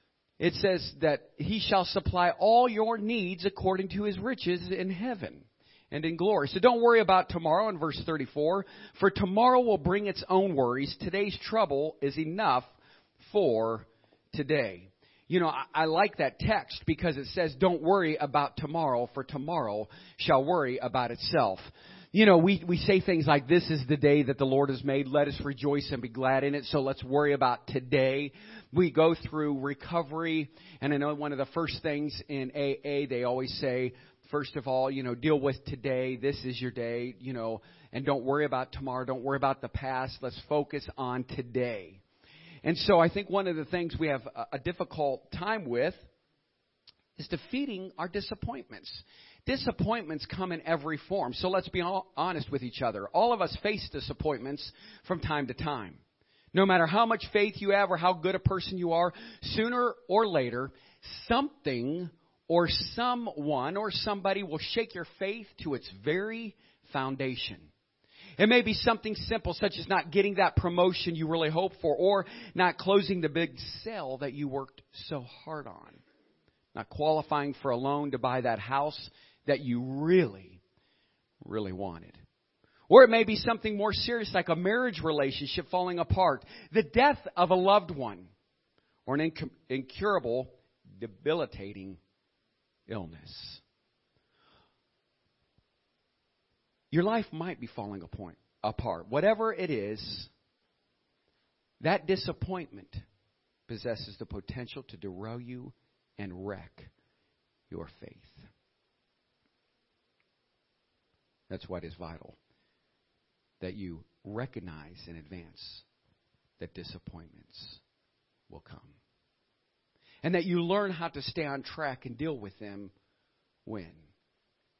it says that he shall supply all your needs according to his riches in heaven and in glory. So don't worry about tomorrow in verse 34, for tomorrow will bring its own worries. Today's trouble is enough for today. You know, I, I like that text because it says, don't worry about tomorrow, for tomorrow shall worry about itself you know, we, we say things like, this is the day that the Lord has made. Let us rejoice and be glad in it. So let's worry about today. We go through recovery. And I know one of the first things in AA, they always say, first of all, you know, deal with today. This is your day, you know, and don't worry about tomorrow. Don't worry about the past. Let's focus on today. And so I think one of the things we have a, difficult time with is defeating our disappointments. Disappointments come in every form. So let's be honest with each other. All of us face disappointments from time to time. No matter how much faith you have or how good a person you are, sooner or later, something or someone or somebody will shake your faith to its very foundation. It may be something simple such as not getting that promotion you really hoped for or not closing the big sale that you worked so hard on. Not qualifying for a loan to buy that house that you really, really wanted. Or it may be something more serious like a marriage relationship falling apart, the death of a loved one, or an incurable, debilitating illness. Your life might be falling apart. Whatever it is, that disappointment possesses the potential to derail you and wreck your faith. That's why it is vital that you recognize in advance that disappointments will come. and that you learn how to stay on track and deal with them when